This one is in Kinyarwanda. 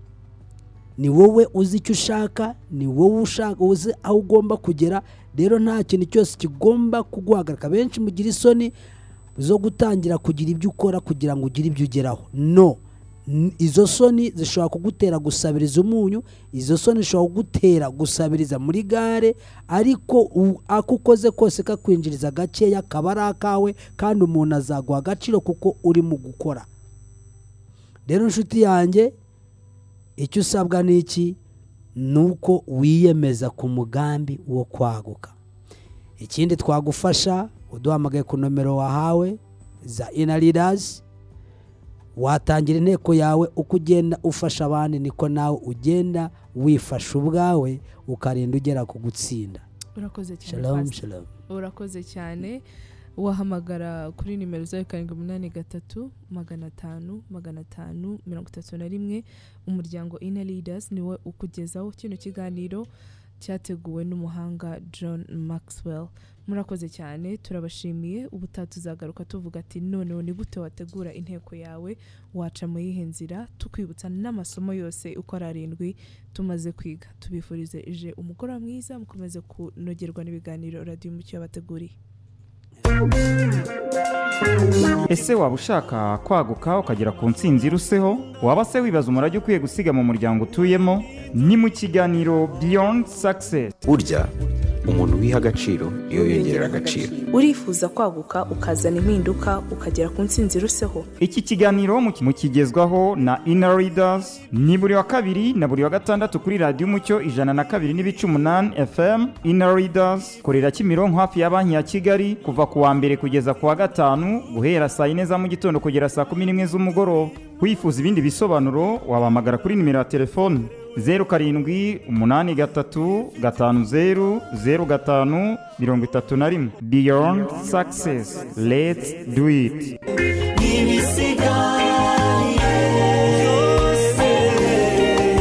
ni wowe uzi icyo ushaka ni wowe ushaka uzi aho ugomba kugera rero nta kintu cyose kigomba kuguhagarika benshi mugira isoni zo gutangira kugira ibyo ukora kugira ngo ugire ibyo ugeraho no N- izo soni zishobora kugutera gusabiriza umunyu izo soni zishobora kugutera gusabiriza muri gare ariko u- ako ukoze kose kakwinjiriza gakeya kaba ari akawe kandi umuntu azaguha agaciro kuko uri mu gukora rero inshuti yanjye icyo usabwa ni iki ni uko wiyemeza ku mugambi wo kwaguka ikindi twagufasha uduhamagaye ku nomero wahawe za inarirazi watangira inteko yawe uko ugenda ufasha abandi niko nawe ugenda wifasha ubwawe ukarinda ugera ku gutsinda urakoze cyane shalom Pastor. shalom urakoze cyane wahamagara kuri nimero zawe karindwi umunani gatatu magana atanu magana atanu mirongo itatu na rimwe umuryango ina leaders niwe ukugezaho kino kiganiro cyateguwe n'umuhanga john maxwell murakoze cyane turabashimiye ubutaha tuzagaruka tuvuga ati noneho ni gute wategura inteko yawe waca mu yihe nzira tukwibutsa n'amasomo yose uko ari arindwi tumaze kwiga tubifurize ije umugoroba mwiza mukomeze kunogerwa n'ibiganiro radiyo umucyo yabateguriye ese waba ushaka kwaguka ukagera ku ntsinzi iruseho waba se wibaza umurage ukwiye gusiga mu muryango utuyemo ni mu kiganiro beyond success burya umuntu wiha agaciro iyo yongerera agaciro urifuza kwaguka ukazana impinduka ukagera ku ntsinzi iruseho iki kiganiro mu- mukigezwaho na inner readers ni buri wa kabiri na buri wa gatandatu kuri radiyo umucyo ijana na kabiri n'ibice umunani fm inner readers korera kimironko hafi ya banki ya kigali kuva ku wa mbere kugeza ku wa gatanu guhera saa yine za mu gitondo kugera saa kumi n'imwe z'umugoroba wifuza ibindi bisobanuro wabahamagara kuri nimero ya telefoni zeru karindwi umunani gatatu gatanu zeru zeru gatanu mirongo itatu na rimwe beyond success let's do it ibisiga